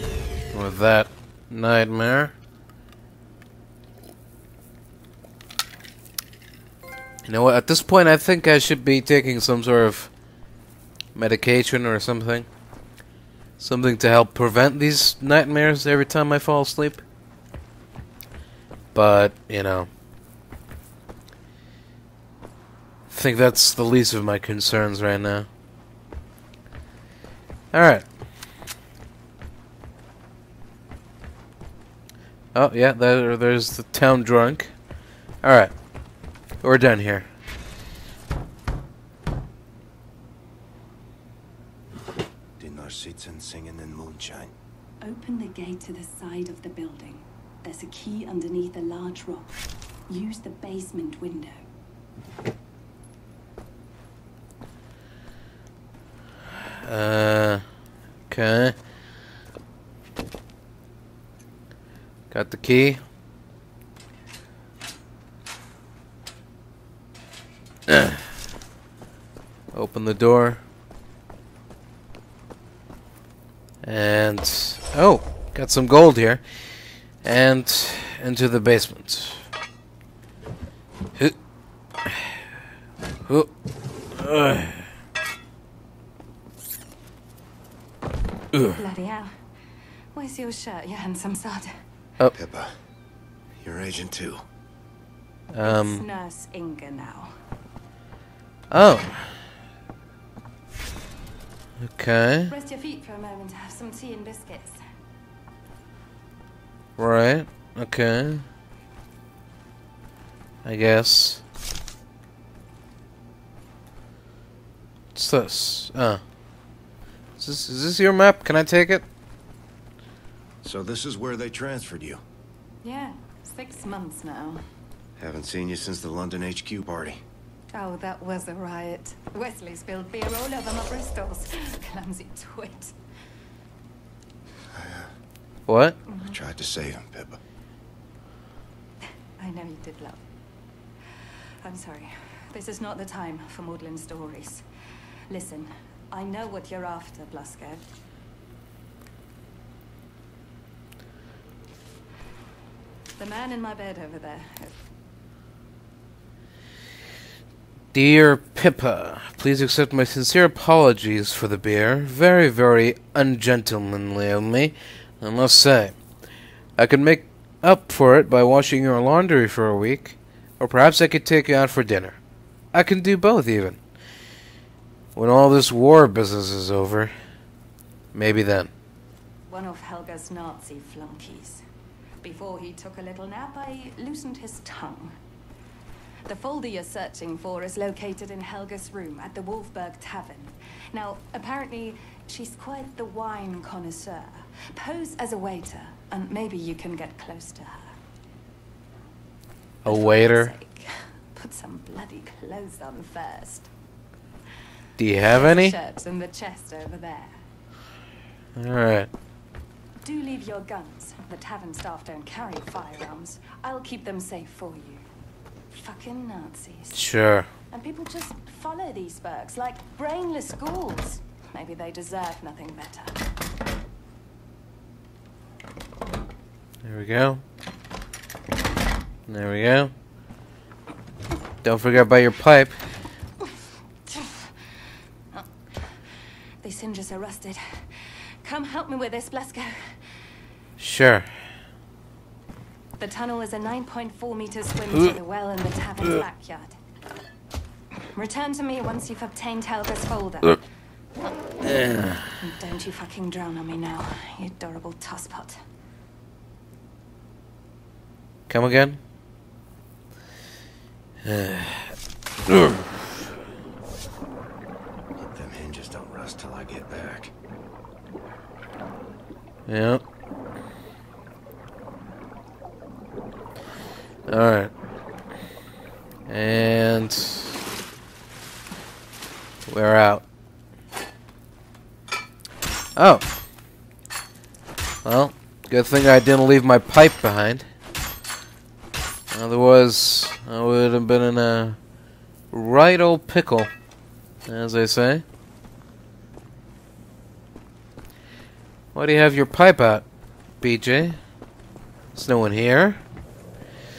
with that nightmare. You know what, at this point I think I should be taking some sort of medication or something. Something to help prevent these nightmares every time I fall asleep. But, you know. I think that's the least of my concerns right now. Alright. Oh, yeah, there, there's the town drunk. Alright. We're done here. Dinar sitzen singing in moonshine. Open the gate to the side of the building. There's a key underneath a large rock. Use the basement window. Uh, okay. Got the key. Open the door. And, oh, got some gold here. And into the basement. Huh. Huh. Ugh. Ugh. Bloody hell. Where's your shirt, you handsome sod? Pippa, you're agent two. It's Um, Nurse Inga now. oh. Okay, Rest your feet for a moment. Have some tea and biscuits. right, okay. I guess. What's this? Oh. Is this, is this your map? Can I take it? So this is where they transferred you. Yeah, six months now. Haven't seen you since the London HQ party. Oh, that was a riot. Wesley spilled beer all over my Bristols. Clumsy twit. What? I tried to save him, Pippa. I know you did, love. I'm sorry. This is not the time for maudlin stories. Listen, I know what you're after, Blasco. The man in my bed over there. Dear Pippa, please accept my sincere apologies for the beer. Very, very ungentlemanly of me, I must say. I could make up for it by washing your laundry for a week, or perhaps I could take you out for dinner. I can do both, even. When all this war business is over, maybe then. One of Helga's Nazi flunkies. Before he took a little nap, I loosened his tongue. The folder you're searching for is located in Helga's room at the Wulfburg Tavern. Now, apparently, she's quite the wine connoisseur. Pose as a waiter, and maybe you can get close to her. A waiter? Sake, Put some bloody clothes on first. Do you have any? Shirt in the chest over there. Alright. Do leave your guns. The tavern staff don't carry firearms. I'll keep them safe for you. Fucking Nazis. Sure. And people just follow these Bergs like brainless ghouls. Maybe they deserve nothing better. There we go. There we go. Don't forget about your pipe. Are rusted. Come help me with this, Blasco. Sure. The tunnel is a 9.4 meter swim to the well in the tavern backyard. Return to me once you've obtained Helga's folder. Don't you fucking drown on me now, you adorable tosspot. Come again? Hope them hinges don't rust till I get back. Yeah. Alright. And we're out. Oh. Well, good thing I didn't leave my pipe behind. Otherwise, I would have been in a right old pickle, as they say. Why do you have your pipe out, BJ? There's no one here.